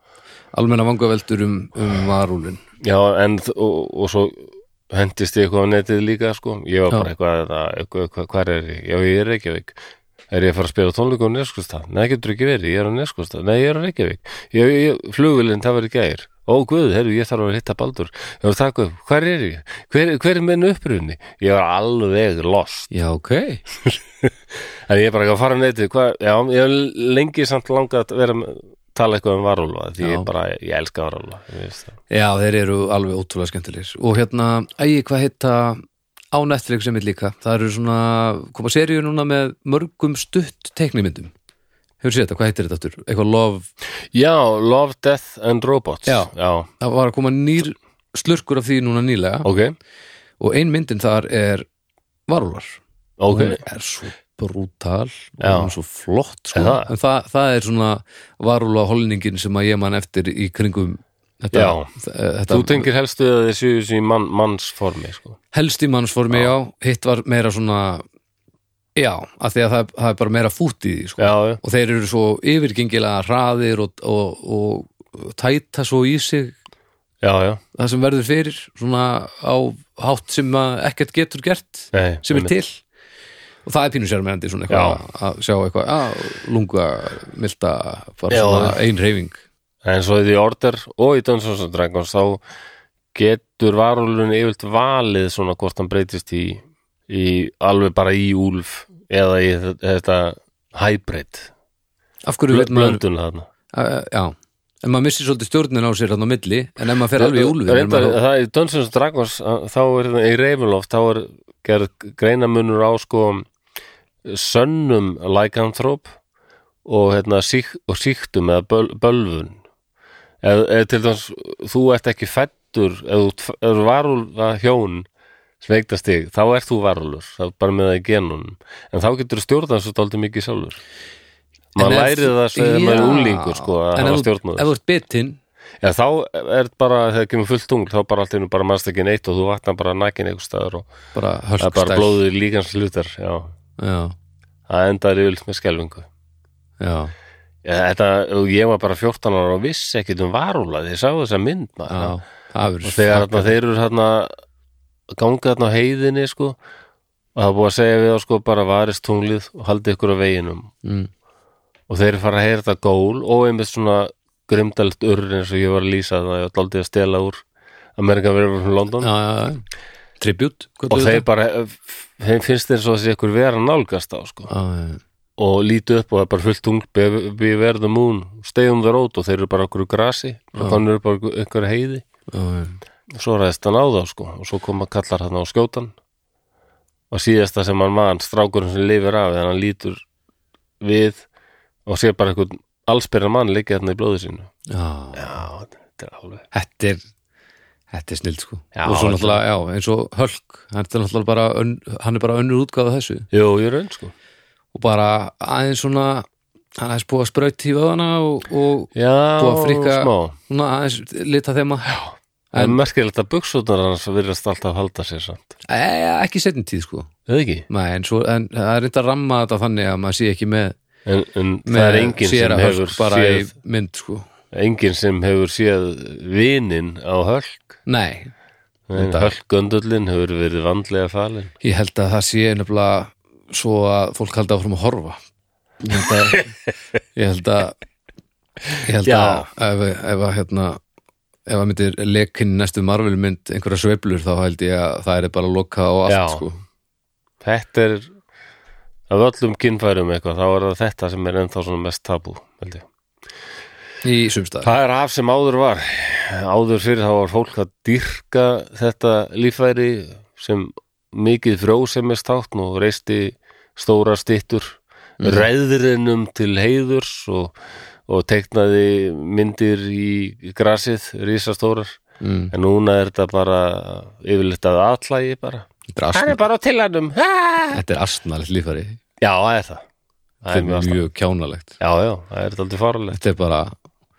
almenna vangaveldur um, um varúlin Já, en þ- og, og svo hendist ég eitthvað á netið líka sko, ég var bara eitthvað, eitthvað, eitthvað, eitthvað hvað er ég, já, ég er Reykjavík er ég að fara að spila tónleika á Neskustad nei, getur ekki verið, ég er á Neskustad, nei, ég er á Reykjavík ég, ég, flugvillin, það var í gær ó, guð, herru, ég þarf að hitta Baldur ég var að taka upp, hvar er ég, hver, hver er minn upprunni, ég var alveg lost já, ok en ég er bara ekki að fara á netið, hvað, já, ég hef lengi samt langað að vera með tala eitthvað um varúlfa, því Já. ég bara, ég elska varúlfa ég veist það. Já, þeir eru alveg ótrúlega skemmtilegir og hérna, ægi, hvað heita á Netflix sem er líka það eru svona, koma seríu núna með mörgum stutt teiknimyndum hefur séð þetta, hvað heitir þetta aftur? eitthvað love, Já, Love, Death and Robots Já. Já, það var að koma nýr slurkur af því núna nýlega ok, og ein myndin þar er varulvar ok hún er svo brútal og Já. hún er svo flott sko. Er það? en það, það er svona varulva holningin sem að ég man eftir í kringum þetta, Já. þ- eh, þetta Þú tengir helst við að þessu, þessu mann, mannsformi sko. helst í mannsformi já. hitt var meira svona já, af því að það, það er bara meira fút í því sko. Já, já, og þeir eru svo yfirgengilega hraðir og, og, og tæta svo í sig já, já það sem verður fyrir svona á hátt sem að ekkert getur gert Nei, sem er einmitt. til og það er pínu sérmærandi svona eitthvað að sjá eitthvað að lunga milda bara Já. svona ein reyfing En svo í The Order og í Dungeons and Dragons þá getur varulun yfirlt valið svona hvort hann breytist í, í alveg bara í úlf eða í þe- þetta hybrid af hverju veit maður blöndun þarna að, já, en maður missir svolítið stjórnin á sér hann á milli, en ef maður fer alveg í úlfi er Reyndar, maður, það er í Dungeons and Dragons að- þá er það í Ravenloft þá er gerð greinamunur á sko sönnum lycanthrope og, hérna, sík, og síktum eða böl, bölvun eð, eð til dæmis þú ert ekki fættur eða þú ert- ef þú varulva hjón sveikta stig, þá ert þú varulur það er bara með það í genunum en þá getur þú stjórnað svo dálítið mikið sjálfur maður En ef- lærið það svo þegar maður er Já. úlingur sko, að en hafa ef þú- stjórnað ef þú ert bitinn Já, þá er bara, þegar kemur fullt tungl þá bara allt einu bara mannst ekki neitt og þú vatnar bara nakin einhver staðar og bara það er bara hölkstæl blóðið líkans hlutar já, já, það endar yfirleitt með skelfingu já, Já, þetta, og ég var bara 14 ára og vissi ekkit um varúla því ég sá þessa mynd já, maður það og verður þegar þarna, þeir eru þarna ganga þarna á heiðinni sko og það er búið að segja við þá sko bara varist tunglið og haldið ykkur á veginum mm, og þeir fara að heyra þetta gól og einmitt svona grimdalt urr eins og ég var að lýsa það ég var aldrei að stela úr Amerikan verður frá London já, já, já, tribut og þeir bara, eh, þeim finnst þeir svo að sé ykkur vera að nálgast á sko. og lítu upp og það er bara fullt tungt við verðumún, stayum the road og þeir eru bara okkur grasi og þannig eru bara ykkur heiði og svo ræðist hann á þá sko. og svo koma kallar hann á skjótan og síðasta sem hann mann strákurinn sem lifir af, þannig hann lítur við og sé bara ykkur allsbyrra mann liggja þarna í blóðu sínu já, já, þetta er alveg Þetta er Þetta er snill sko Já, Og svo þetta- náttúrulega, já, eins og Hölk Hann er náttúrulega bara, ön, hann er bara önnur útgáfa af þessu jú, ég raun sko Og bara aðeins svona Hann er aðeins búið að spraut í vöðana Og, og já, búið að frika smá Svona aðeins lita þeim að en, en merkilegt að buksutnar hans virðast alltaf halda sér samt e, Ekki setjum tíð sko eða ekki? Nei, en, svo, en það er reynda að ramma þetta þannig að maður sé ekki með, en, en með það er enginn séra sem Hölk hefur bara séð, í mynd sko enginn sem hefur séð vinin á hölk Nei, Þetta- hölkgöndullin hefur verið vandlega falin ég held að það sé nefnilega svo að fólk haldi áfram að horfa ég held að ég held að, ég held að Já. ef, ef að hérna ef að myndir lekin næstu Marvel mynd einhverja sveiflur þá held ég að það er bara lokað á allt Já. sko þetta er af öllum kynfærum eitthvað þá er það þetta sem er ennþá svona mest tabú held ég. í sumstað það er af sem áður var áður fyrir þá var fólk að dýrka þetta líffæri sem mikið frjósemistátt og reisti stóra stittur mm. reðrinum til heiðurs og, og teiknaði myndir í grasið risastórar mm, en núna er þetta bara yfirleitt að atlægi bara þetta er hann asna- er bara á tilhænum já, þetta er astnalegt lífari það er það það þetta er mjög er mjög mjög kjánalegt já, já, það er þetta aldrei farulegt þetta er bara